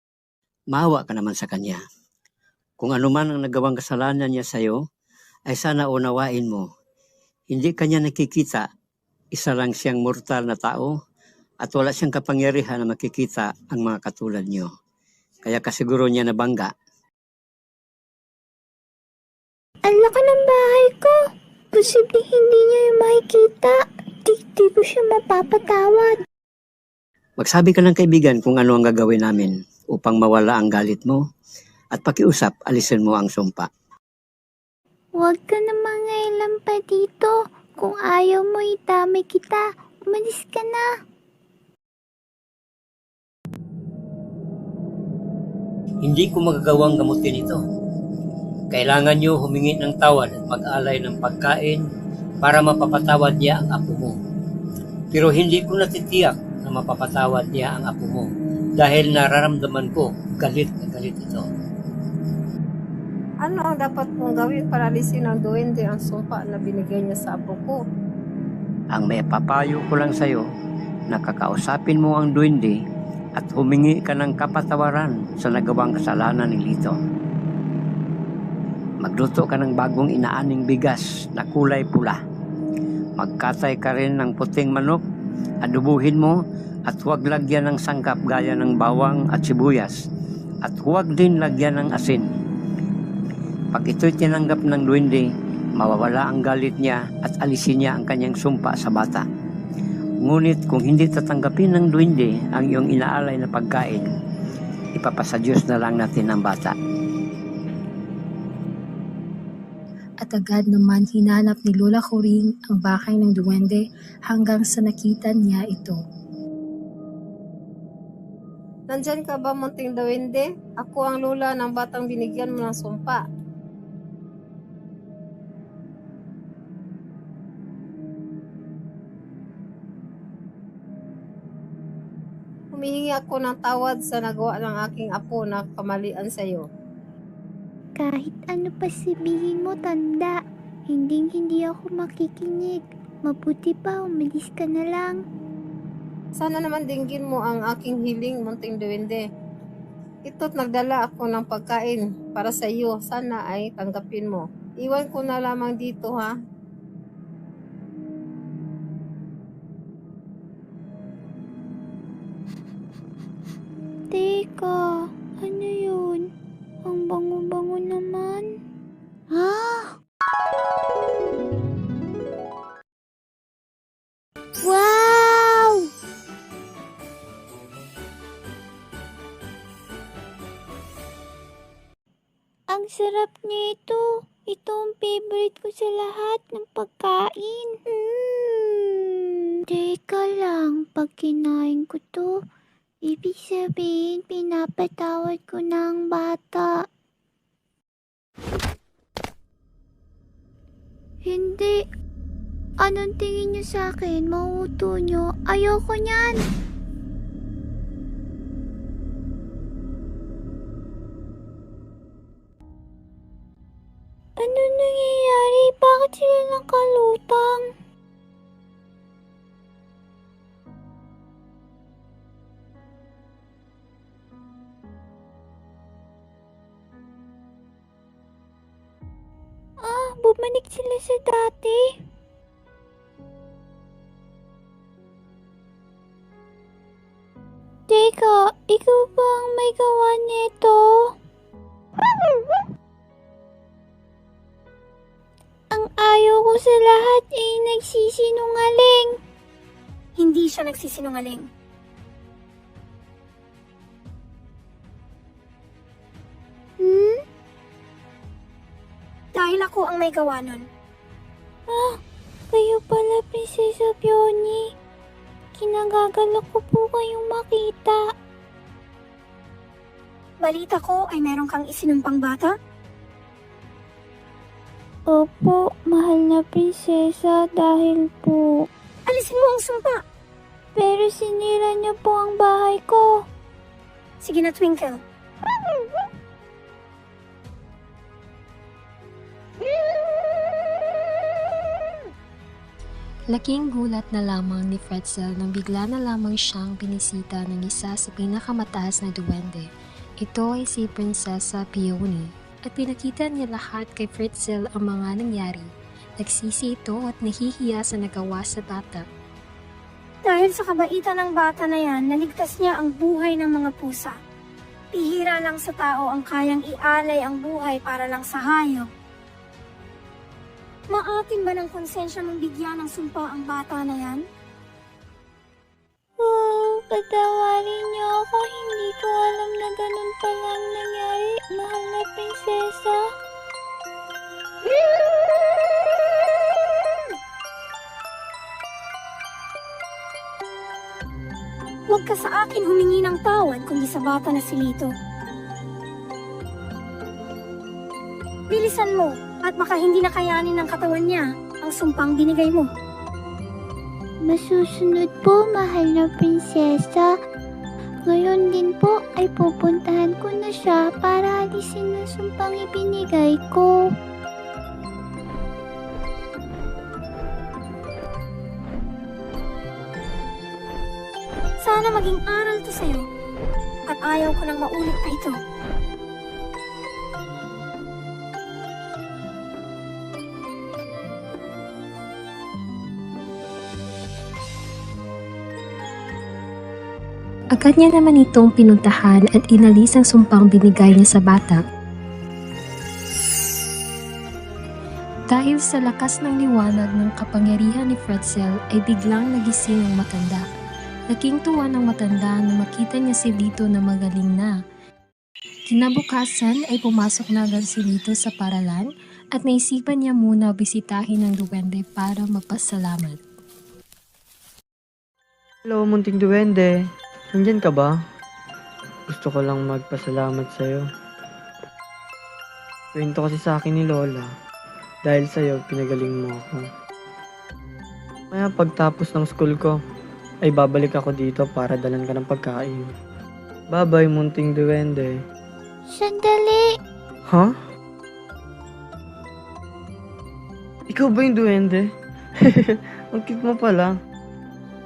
Maawa ka naman sa kanya. Kung ano man ang nagawang kasalanan niya sa iyo, ay sana unawain mo. Hindi kanya nakikita, isa lang siyang mortal na tao at wala siyang kapangyarihan na makikita ang mga katulad niyo. Kaya kasiguro niya nabangga. Ang laki ng bahay ko. Posible hindi niya yung makikita. Di, di ko siya mapapatawad. Magsabi ka ng kaibigan kung ano ang gagawin namin upang mawala ang galit mo at pakiusap alisin mo ang sumpa. Huwag ka na mangailan pa dito. Kung ayaw mo itami kita, umalis ka na. Hindi ko magagawang gamutin ito. Kailangan niyo humingi ng tawad at mag-alay ng pagkain para mapapatawad niya ang apo mo. Pero hindi ko natitiyak na mapapatawad niya ang apo mo dahil nararamdaman ko galit na galit ito. Ano ang dapat kong gawin para alisin ng duwende ang sumpa na binigay niya sa apo ko? Ang may papayo ko lang sa'yo, nakakausapin mo ang duwende at humingi ka ng kapatawaran sa nagawang kasalanan ni Lito. Magluto ka ng bagong inaaning bigas na kulay pula. Magkatay ka rin ng puting manok, adubuhin mo at huwag lagyan ng sangkap gaya ng bawang at sibuyas at huwag din lagyan ng asin. Pag ito'y tinanggap ng duwende, mawawala ang galit niya at alisin niya ang kanyang sumpa sa bata. Ngunit kung hindi tatanggapin ng duwende ang iyong inaalay na pagkain, ipapasa Diyos na lang natin ang bata. At agad naman hinanap ni Lola Coring ang bakay ng duwende hanggang sa nakita niya ito. Nandyan ka ba, munting duwende? Ako ang lula ng batang binigyan mo ng sumpa. Humihingi ako ng tawad sa nagawa ng aking apo na kamalian sa iyo. Kahit ano pa sabihin mo, tanda. Hindi hindi ako makikinig. Mabuti pa, umalis ka na lang. Sana naman dinggin mo ang aking hiling, munting duwende. Ito't nagdala ako ng pagkain para sa iyo. Sana ay tanggapin mo. Iwan ko na lamang dito ha. Ang sarap nito. Ito ang favorite ko sa lahat ng pagkain. Mm. Teka lang, pag kinain ko to, Ibig sabihin, pinapatawad ko na ang bata. Hindi. Anong tingin niyo sa akin? Mauuto niyo? Ayoko niyan. Sila nakalutang? Sa lahat ay nagsisinungaling. Hindi siya nagsisinungaling. Hmm? Dahil ako ang may gawa nun. Ah, kayo pala, Prinsesa Pioni. Kinagagalak ko po kayong makita. Balita ko ay meron kang isinumpang bata? Opo, mahal na prinsesa dahil po. Alisin mo ang sumpa! Pero sinira niyo po ang bahay ko. Sige na, Twinkle. Laking gulat na lamang ni Fretzel nang bigla na lamang siyang binisita ng isa sa pinakamataas na duwende. Ito ay si Prinsesa Peony at pinakita niya lahat kay Fretzel ang mga nangyari. Nagsisi ito at nahihiya sa nagawa sa bata. Dahil sa kabaitan ng bata na yan, naligtas niya ang buhay ng mga pusa. Pihira lang sa tao ang kayang ialay ang buhay para lang sa hayop. Maatin ba ng konsensya mong bigyan ng sumpa ang bata na yan? Oh, patawarin niyo ako. Hindi ko alam na ganun pala ang nangyari. Mahal na prinsesa. Huwag ka sa akin humingi ng tawad kundi sa bata na si Lito. Bilisan mo at baka hindi na kayanin ng katawan niya ang sumpang binigay mo. Masusunod po, mahal na prinsesa. Ngayon din po ay pupuntahan ko na siya para alisin ang sumpang ibinigay ko. Sana maging aral to sa'yo at ayaw ko nang maulit pa ito. Agad niya naman itong pinuntahan at inalis ang sumpang binigay niya sa bata. Dahil sa lakas ng liwanag ng kapangyarihan ni Fretzel ay biglang nagising ang matanda. Laking tuwa ng matanda na makita niya si Lito na magaling na. Kinabukasan ay pumasok na agad si Lito sa paralan at naisipan niya muna bisitahin ang duwende para magpasalamat. Hello, munting duwende. Nandyan ka ba? Gusto ko lang magpasalamat sa'yo. Kwento kasi sa akin ni Lola. Dahil sa'yo, pinagaling mo ako. Kaya pagtapos ng school ko, ay babalik ako dito para dalan ka ng pagkain. Bye-bye, munting duwende. Sandali! Ha? Ikaw ba yung duwende? Ang cute mo pala.